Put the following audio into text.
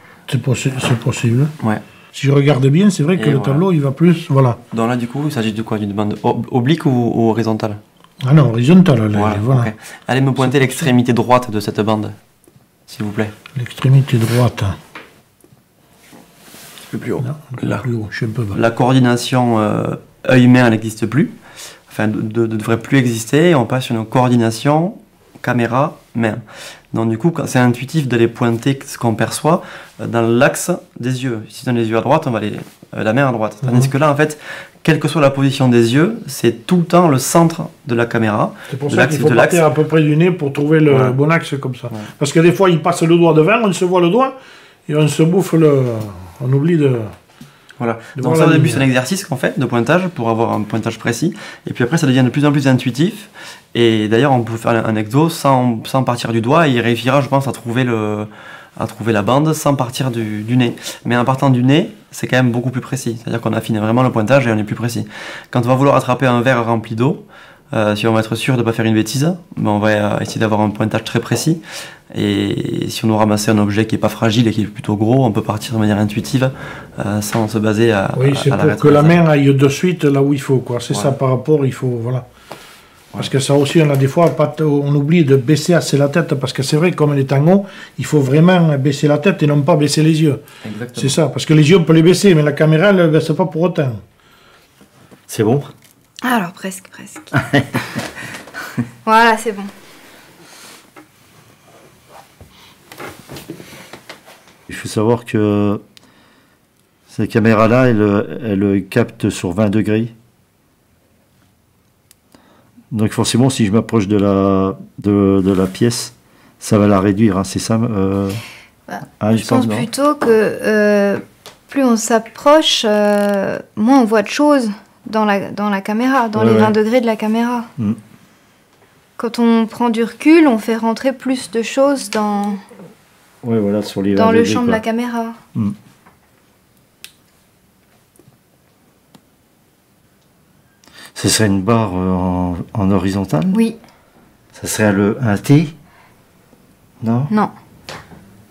C'est possible. Ouais. Si je regarde bien, c'est vrai que le tableau il va plus. Voilà. Donc là du coup, il s'agit de quoi? D'une bande oblique ou, horizontale? Ah non, horizontale. voilà. Allez me pointer l'extrémité droite de cette bande s'il vous plaît. L'extrémité droite. Un peu plus haut. Là. Plus haut. Je suis un peu bas. La coordination euh, œil-main n'existe plus. Enfin, ne devrait plus exister. On passe sur une coordination caméra-main. Donc du coup, c'est intuitif d'aller pointer ce qu'on perçoit euh, dans l'axe des yeux. Si on a les yeux à droite, on va aller euh, la main à droite. Tandis mhm. que là, en fait, quelle que soit la position des yeux, c'est tout le temps le centre de la caméra. C'est pour ça qu'il faut partir à peu près du nez pour trouver le bon axe comme ça. Parce que des fois, il passe le doigt devant, on se voit le doigt, et on se bouffe le... On oublie de... Voilà. Donc ça au début c'est un exercice qu'on fait de pointage pour avoir un pointage précis. Et puis après ça devient de plus en plus intuitif. Et d'ailleurs on peut faire un exo sans, sans partir du doigt et il réussira je pense à trouver le, à trouver la bande sans partir du, nez. Mais en partant du nez, c'est quand même beaucoup plus précis. C'est-à-dire qu'on affine vraiment le pointage et on est plus précis. Quand on va vouloir attraper un verre rempli d'eau, euh, si on va être sûr de ne pas faire une bêtise, ben on va euh, essayer d'avoir un pointage très précis. Et si on nous ramasse un objet qui n'est pas fragile et qui est plutôt gros, on peut partir de manière intuitive euh, sans se baser à. Oui, c'est pour que la main aille de suite là où il faut. C'est ça par rapport, il faut. Voilà. Parce que ça aussi, on a des fois, on oublie de baisser assez la tête, parce que c'est vrai, comme les tangos, il faut vraiment baisser la tête et non pas baisser les yeux. C'est ça, parce que les yeux, on peut les baisser, mais la caméra, elle ne baisse pas pour autant. C'est bon? Alors, presque, presque. voilà, c'est bon. Il faut savoir que cette caméra-là, elle, elle capte sur 20 degrés. Donc forcément, si je m'approche de la, de, la pièce, ça va la réduire, hein, c'est ça euh, bah, hein, Je pense plutôt que euh, plus on s'approche, euh, moins on voit de choses dans la, dans la caméra, dans les 20 degrés de la caméra. Mm. Quand on prend du recul, on fait rentrer plus de choses dans, voilà, sur les dans le champ de la caméra. Mm. Ce serait une barre euh, en, horizontale Oui. Ce serait le, un T? Non? Non.